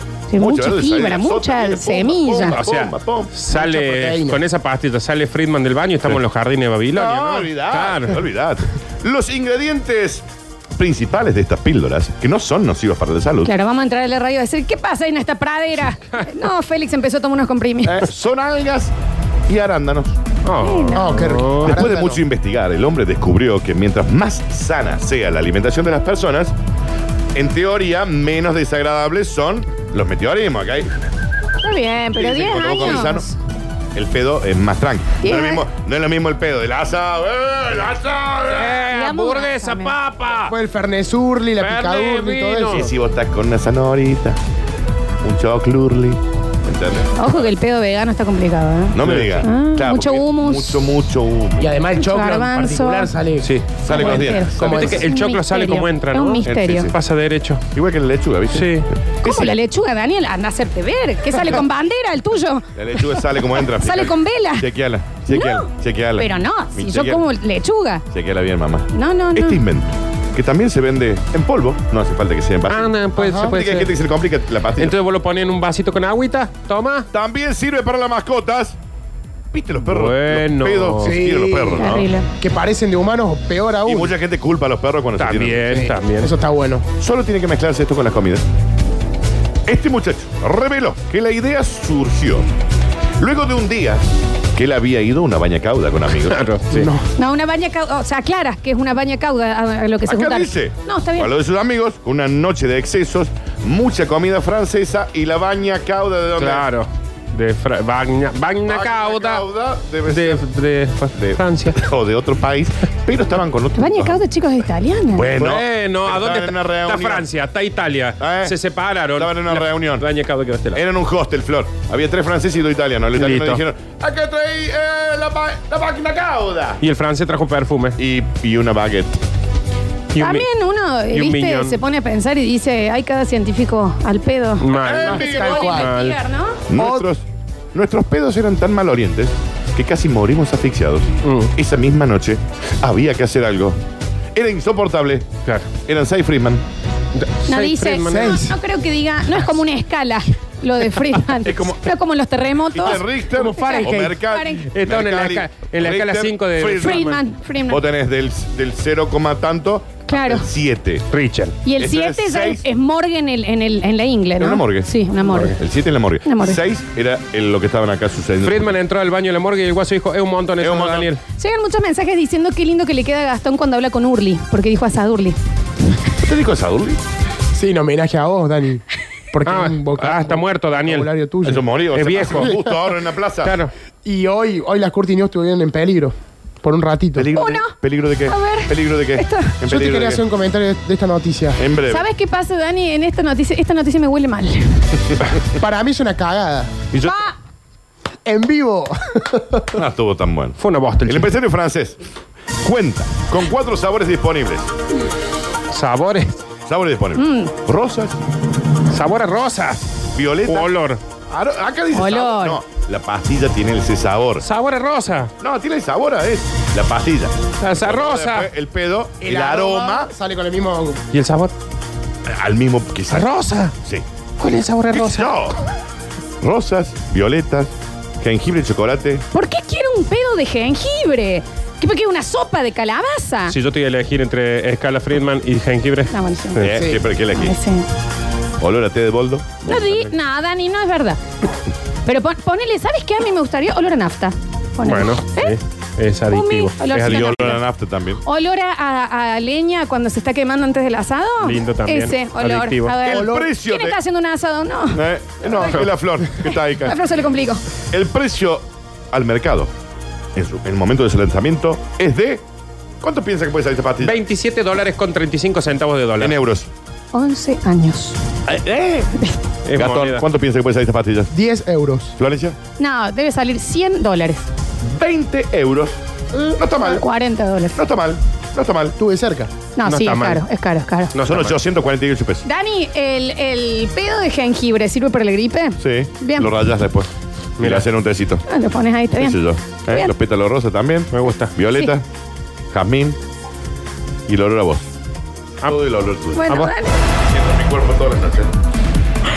Sí, mucha verdura, fibra, sal- mucha sal- semilla. pompa, O sea, pompa, pompa. Sale proteína. con esa pastita, sale Friedman del baño y estamos en los jardines de Babilonia. No, ¿no? olvidate, Claro. olvidate. Los ingredientes principales de estas píldoras, que no son nocivas para la salud, Claro, vamos a entrar a la radio a decir, ¿qué pasa en esta pradera? No, Félix empezó a tomar unos comprimidos. eh, son algas y arándanos. Oh. Oh, qué rico. Después de Arándano. mucho investigar, el hombre descubrió que mientras más sana sea la alimentación de las personas, en teoría menos desagradables son los meteorismos, ¿ok? Está bien, pero Dicen 10 que cuando vos comés años. sano, el pedo es más tranquilo. No es, Diez lo mismo, años. no es lo mismo el pedo del asado. ¡Eh, el asado! eh! ¡Eh, Digamos, hamburguesa, bájame. papa! Fue el Fernesurli, la Verde, picadurli y todo vino. eso. Y si vos estás con una zanahorita, un choclurli, ¿Entendés? Ojo que el pedo vegano está complicado, ¿eh? No me digas. Ah, mucho porque humus. Mucho, mucho humus. Y además el choclo en Garbanzo. particular sale. Sí. Sale con los Entero. dientes. ¿Cómo sale- es? Viste que el Un choclo sale misterio. como entra, Es un ¿no? misterio. Sí, sí, Pasa derecho. Igual que la lechuga, ¿viste? Sí. ¿Cómo la lechuga, Daniel? Anda a hacerte ver. ¿Qué sale con bandera el tuyo? La lechuga sale como entra. Sale fíjate. con vela. Chequeala, chequeala, chequeala. Pero no, si Mi yo chequeala. como lechuga. Chequeala bien, mamá. No, no, no. Este invento, que también se vende en polvo, no hace falta que sea en Ah, pastilla. no, puede ser, puede Hay gente que ser. se le complica la pastilla. Entonces vos lo pones en un vasito con agüita, toma. También sirve para las mascotas. ¿Viste los perros? Bueno. Los pedos que se Sí. tiran los perros, ¿no? Terrible. Que parecen de humanos o peor Y aún. mucha gente culpa a los perros cuando se tiran. También, también. Eso está bueno. Solo tiene que mezclarse esto con las comidas. Este muchacho reveló que la idea surgió luego de un día que él había ido a una baña cauda con amigos. Claro, sí. No. No, una baña cauda. O sea, aclaras que es una baña cauda a- a lo que se Acá juntan. dice, No, está bien. a lo de sus amigos, una noche de excesos, mucha comida francesa y la baña cauda de donde Claro. De Fra- Bagna, Bagna Baña Cauda. cauda debe De, ser de, de Francia. o de otro país, pero estaban con otro. Baña cauda, chicos, es italiana. Bueno, Bueno, ¿a estaban dónde en está? una reunión. Está Francia, está Italia. Ah, ¿eh? Se separaron. Estaban en una La- reunión. Eh. Bagna Cauda que va a este lado. Eran un hostel, Flor. Había tres franceses y dos italianos. Los italianos Listo. dijeron, acá traí eh, la, ba- la máquina cauda. Y el francés trajo perfume. Y, y una baguette. Y un mi- También uno, y un viste, minion. se pone a pensar y dice, hay cada científico al pedo. Mal. Eh, Se Tal pone a cual. investigar, ¿no? Nuestros, nuestros pedos eran tan malolientes que casi morimos asfixiados. Mm. Esa misma noche había que hacer algo. Era insoportable. Claro. Eran seis Friedman. No Seis dice, no, Friedman. Seis. no creo que diga, no es como una escala lo de Friedman. Es como- no es como los terremotos. Peter Richter, Como Fahrenheit. o Mercalli. Fahrenheit. Estaban en la Mercalli, esca- en la escala Richter, cinco de- Friedman, Vos Friedman. tenés del, del 0, tanto Claro. al 7. Richard. Y el Eso 7 Este es ya es, seis. es morgue en, el, en, el, en la ingle, ¿no? Era una morgue. Sí, una morgue. El 7 en la morgue. Una morgue. 6 era el- lo que estaban acá sucediendo. Friedman entró al baño de la morgue y el guaso dijo, es un montón Es eso, un montón. Daniel. Llegan muchos mensajes diciendo qué lindo que le queda a Gastón cuando habla con Urli, porque dijo a Sadurli. ¿Te dijo Sadurli? Sí, en homenaje a vos, Dani. Porque Ah, es un ah, está muerto, Daniel. vocabulario tuyo. Eso murió. Es se viejo. pasó Justo ahora en la plaza. Claro. Y hoy, hoy las Curti News estuvieron en peligro. Por un ratito. ¿Peligro de, Uno. ¿Peligro de qué? A ver. ¿Peligro de qué? Esto. ¿En Yo te peligro quería de hacer un qué? comentario de esta noticia. En breve. ¿Sabes qué pasa, Dani? En esta noticia, esta noticia me huele mal. Para mí es una cagada. Y yo- Va, En vivo. no estuvo tan bueno. Fue una bosta el El chiste. empresario francés cuenta con cuatro sabores disponibles. Sabores. Sabores disponibles. Mm. Rosas, Sabores rosas. violetas. Olor. Aro- Acá dice Olor. sabor. No, la pastilla tiene ese sabor. Sabores rosa. No, tiene el sabor a eso. La pastilla. Salsa Luego rosa. después El pedo, el, aroma, Sale con el mismo. ¿Y el sabor? al mismo quizás. Rosa. Sí. ¿Cuál es el sabor a rosa? No. Rosas, violetas, jengibre y chocolate. ¿por qué quiero un pedo de jengibre? ¿Qué porque una sopa de calabaza? Si yo te iba a elegir entre escala Friedman y jengibre. No, bueno, sí. Eh, Sí. Siempre que le Ay, sí. Olor a té de boldo. No di nada, Dani, no es verdad. Pero pon- ponele, ¿sabes qué? A mí me gustaría olor a nafta. Ponele. Bueno, ¿Eh? sí, es adictivo. Humi, olor es Y sin adictivo. olor a nafta también. Olor a, a- a leña cuando se está quemando antes del asado. Lindo también. Ese olor. Adictivo. A ver. El precio ¿Quién de- está haciendo un asado? No. Eh, no, es la flor que está ahí. La flor se le complicó. El precio al mercado en, su- en el momento de su lanzamiento es de. ¿Cuánto piensa que puede salir esta pastilla? 27 dólares con 35 centavos de dólar. Eh, En euros. 11 años. Es Gastón, moneda. ¿cuánto piensa que puede salir esta pastilla? 10 euros. Florencia, No, debe salir 100 dólares. 20 euros. No está mal. 40 dólares. No está mal. No está mal. Estuve cerca. No, No sí, está es mal. caro, es caro, es caro. No Son está mal. 848 pesos. Dani, el, el pedo de jengibre sirve para la gripe? Sí. Bien. Lo rayas después. Y le Mira. hacen un tecito. Ah, lo pones ahí, está Qué bien. sé yo. ¿Eh? Bien. Los pétalos rosas también. Me gusta. Violeta, jazmín y el olor a vos. Todo el olor tuyo. Bueno, Ah, vos- Dani. Siento mi cuerpo todas las noches.